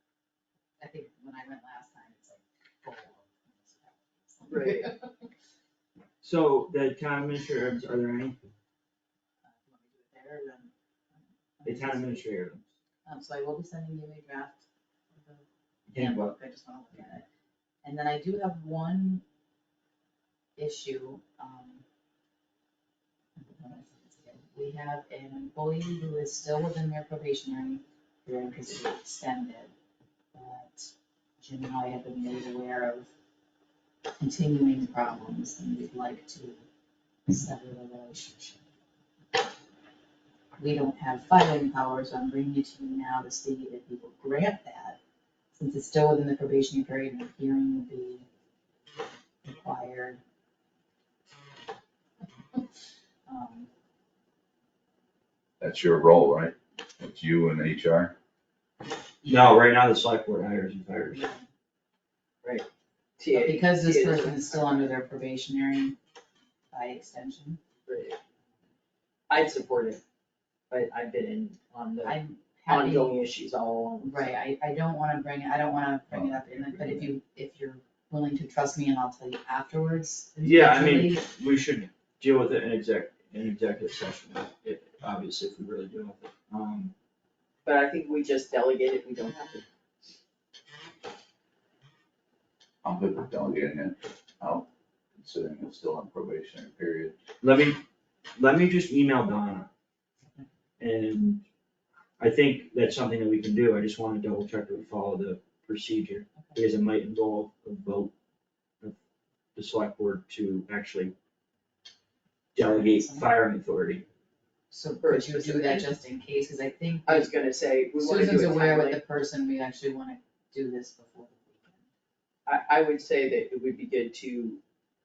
I think when I went last time, it's like full of municipalities. Right. Uh, So the town administrators, are there any, you want me to do it there or then? the town administrator, Um, so I will be sending you a draft of the handbook, handbook, I just wanna look at it. And then I do have one issue, um. We have an employee who is still within their probationary period because it was extended. But Jim and I have been made aware of continuing problems and we'd like to sever the relationship. We don't have filing power, so I'm bringing it to you now to see if you will grant that since it's still within the probationary period, and a hearing will be required. Um, That's your role, right? It's you and HR? no, right now the select board hires and fires, TA. Because this TA. person is still under their probationary by extension, Right. I'd support it, but I've been in on the I'm happy, ongoing issues all along. right, I, I don't wanna bring, it. I don't wanna bring it up in it, but if you, if you're willing to trust me and I'll tell you afterwards. Yeah, I mean, individually, we should deal with it in exec, in executive session, if, obviously, if we really deal with it. Um, But I think we just delegate it, we don't have to. I'm good with delegating it out, considering it's still on probationary period. let me, let me just email Donna. And I think that's something that we can do, I just wanna double check that we follow the procedure, because it might involve a vote of the select board to actually delegate firing authority. So for could you do that just in case, cause I think I was gonna say, we wanna do Susan's it aware with timely. the person, we actually wanna do this before the weekend. I, I would say that it would be good to